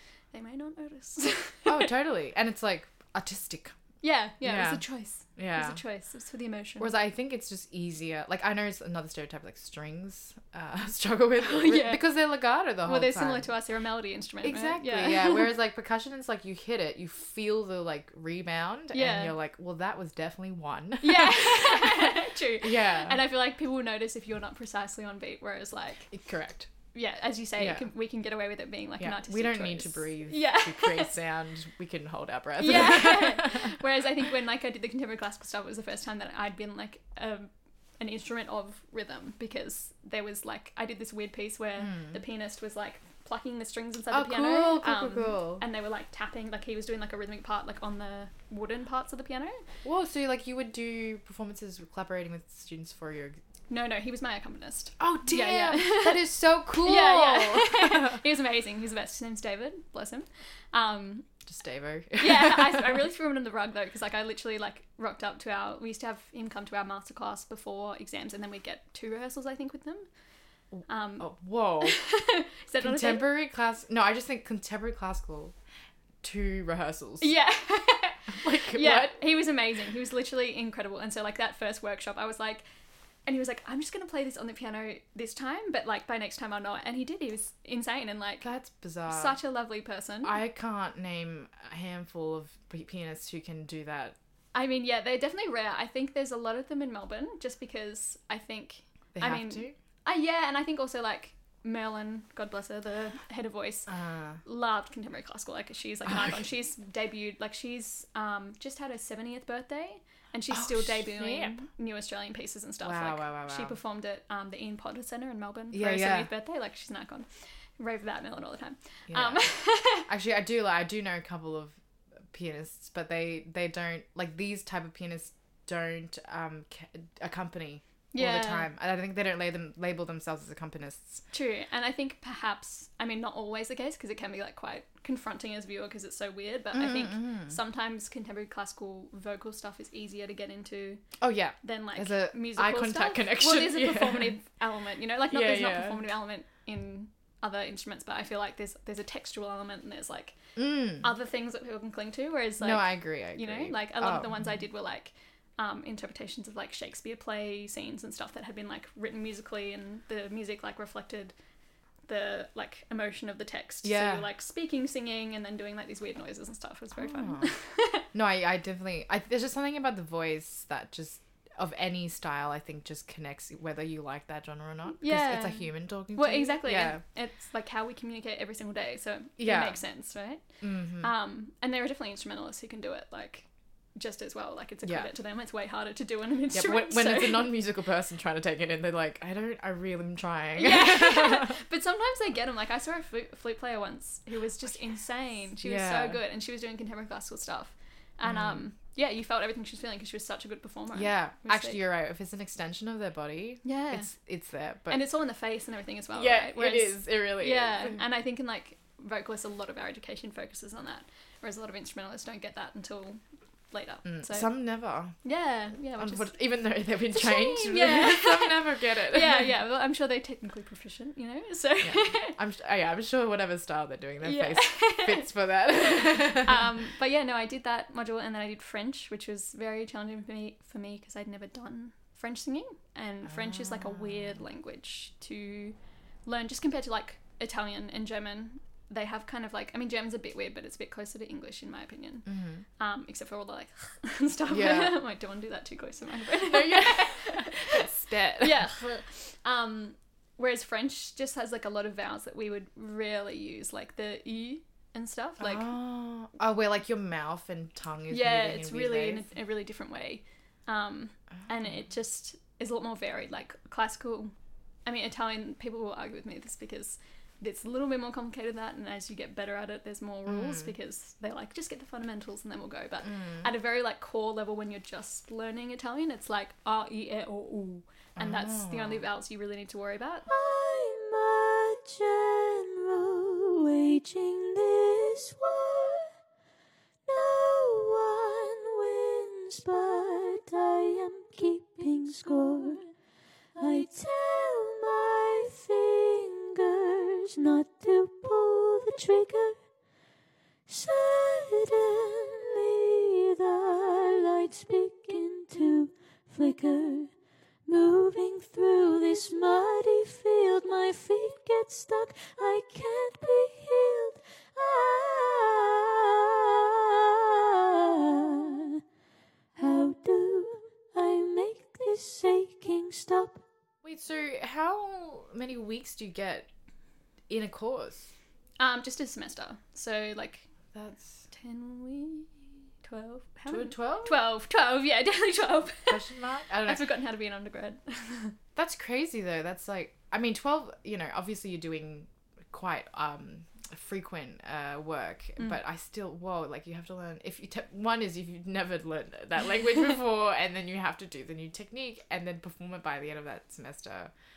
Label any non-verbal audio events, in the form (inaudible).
they may not notice. (laughs) oh, totally. And it's like artistic. Yeah, yeah, it Yeah. was a choice. It Yeah. was a choice. It was for the emotion. Whereas I think it's just easier. Like I know it's another stereotype like strings uh, (laughs) struggle with Oh, yeah. because they're legato the whole well, they're time. similar to us. They're a melody instrument. right? Exactly. Yeah. (laughs) Whereas like percussion, it's like you hit it, you feel the like rebound, Yeah. and you're like, well, that was definitely one. (laughs) yeah. (laughs) True. (laughs) yeah. And I feel like people will notice if you're not precisely on beat. Whereas, like, Correct. yeah, as you say, it Yeah. can, we can get away with it being like an Yeah. artistic. We don't need choice. to breathe (laughs) Yeah. to (laughs) create sound. We can hold our breath. (laughs) yeah. (laughs) Whereas I think when like I did the contemporary classical stuff, it was the first time that I'd been like um, an instrument of rhythm because there was like I did this weird piece where the pianist was like plucking the strings inside Hmm. Oh, the piano, Um, cool, cool, cool, cool. and they were like tapping, like he was doing like a rhythmic part like on the wooden parts of the piano. Whoa. So like you would do performances collaborating with students for your. No, no, he was my accompanist. Oh damn! Yeah, (laughs) yeah. That is so cool. Yeah, yeah. (laughs) he was amazing. He's the best. His name's David. Bless him. Um, Just Davo. yeah, (laughs) I, I really threw him under the rug though, because like I literally like rocked up to our. We used to have him come to our masterclass before exams, and then we'd get two rehearsals, I think, with them. Um, Oh, (laughs) whoa. is that not a thing? Contemporary class. No, I just think contemporary classical. Two rehearsals. Yeah, (laughs) (laughs) Like (laughs) yeah. what? He was amazing. He was literally incredible. And so like that first workshop, I was like, and he was like, I'm just gonna play this on the piano this time, but like by next time I'll know it. And he did. He was insane and like That's bizarre. such a lovely person. I, I can't name a handful of p- pianists who can do that. mean, yeah, they're definitely rare. I think there's a lot of them in Melbourne, just because I think They I have mean, to. Uh, yeah, and I think also like Merlin, God bless her, the head of voice, Uh, loved contemporary classical. Like she's Oh, like an icon. She's debuted like she's um just had her seventieth birthday, and she's Oh, still shit. debuting new Australian pieces and stuff. Wow, like wow, wow, she wow. performed at um the Ian Potter Centre in Melbourne for Yeah, her yeah. seventieth birthday. Like she's an icon. rave about Millen all the time. Yeah. Um, (laughs) Actually, I do like I do know a couple of pianists, but they they don't like these type of pianists don't um ca- accompany all Yeah. the time. I think they don't lay them label themselves as accompanists. true. And I think perhaps, I mean, not always the case because it can be like quite confronting as a viewer because it's so weird, but Mm-hmm, I think sometimes contemporary classical vocal stuff is easier to get into Oh yeah, than like There's a musical eye contact stuff. connection, Well, there's (laughs) a yeah. performative element, you know, like not, Yeah, there's yeah. not performative element in other instruments, but I feel like there's there's a textual element and there's like mm. other things that people can cling to. Whereas like no, I agree. I agree. you know, like a lot of the Oh. ones I did were like um, interpretations of like Shakespeare play scenes and stuff that had been like written musically, and the music like reflected the like emotion of the text. Yeah. So you're like speaking, singing, and then doing like these weird noises and stuff. It was very fun. Oh, (laughs) no, I, I definitely. I, there's just something about the voice that just of any style. I think just connects whether you like that genre or not. 'cause it's a Yeah. human talking. Well, to you. exactly. Yeah. and It's like how we communicate every single day. So Yeah. it makes sense, right? Mm-hmm. Um, and there are definitely instrumentalists who can do it like just as well. Like it's a Yeah. credit to them. It's way harder to do on an Yeah, but when, instrument. when so- it's (laughs) a non-musical person trying to take it in, they're like, "I don't, I really am trying." (laughs) Yeah. but sometimes they get them. Like I saw a flute, flute player once who was just insane. She was Oh, Yeah. Mm. so good, and she was doing contemporary classical stuff. And um, yeah, you felt everything she was feeling because she was such a good performer. Yeah, Who's actually, they- you're right. If it's an extension of their body, yeah, it's it's there. But and it's all in the face and everything as well. yeah, right? it Whereas- is. It really Yeah, is. and I think in like vocalists, a lot of our education focuses on that, whereas a lot of instrumentalists don't get that until later. Mm, So some never, yeah, yeah, which is- Unfor- even though they've been a shame, trained. (laughs) yeah. some never get (laughs) it. yeah, yeah. Well, I'm sure they're technically proficient, you know. So I'm s- oh, yeah, I'm sure whatever style they're doing, their Yeah. face fits for (laughs) that. um, but yeah, no, I did that module and then I did French, which was very challenging for me for me because I'd never done French singing, and French is like a weird language to learn just compared to like Italian and German. They have kind of like I mean German's a bit weird, but it's a bit closer to English in my opinion. Mhm. Um, except for all the like (laughs) and stuff. Yeah. (laughs) I'm like, don't want to do that too close to my brain. No, yeah. Spit. (laughs) yeah. Um, whereas French just has like a lot of vowels that we would rarely use, like the u and stuff. Like oh, oh, where like your mouth and tongue is yeah moving it's in really weird in ways. a, a really different way um, and it just is a lot more varied like classical i mean italian people will argue with me this because it's a little bit more complicated than that and as you get better at it there's more rules because they're like just get the fundamentals and then we'll go but at a very like core level when you're just learning italian it's like r e e o u and that's the only vowels you really need to worry about I'm a general waging this war. No one wins, but I am keeping score. I tell my fingers not to pull the trigger. Suddenly the lights begin to flicker. Moving through this muddy field, my feet get stuck. I can't be healed. Ah, how do I make this aching stop? Wait, so how many weeks do you get in a course? um, just a semester so like That's 10 weeks 12 how many- 12? 12? 12 12 yeah (laughs) definitely 12 Question mark? I don't know. I've forgotten how to be an undergrad. That's crazy though. That's like I mean, twelve. You know, obviously you're doing quite um frequent uh work, Mm. but I still whoa. Like you have to learn if you te- one is if you've never learned that language (laughs) before, and then you have to do the new technique and then perform it by the end of that semester.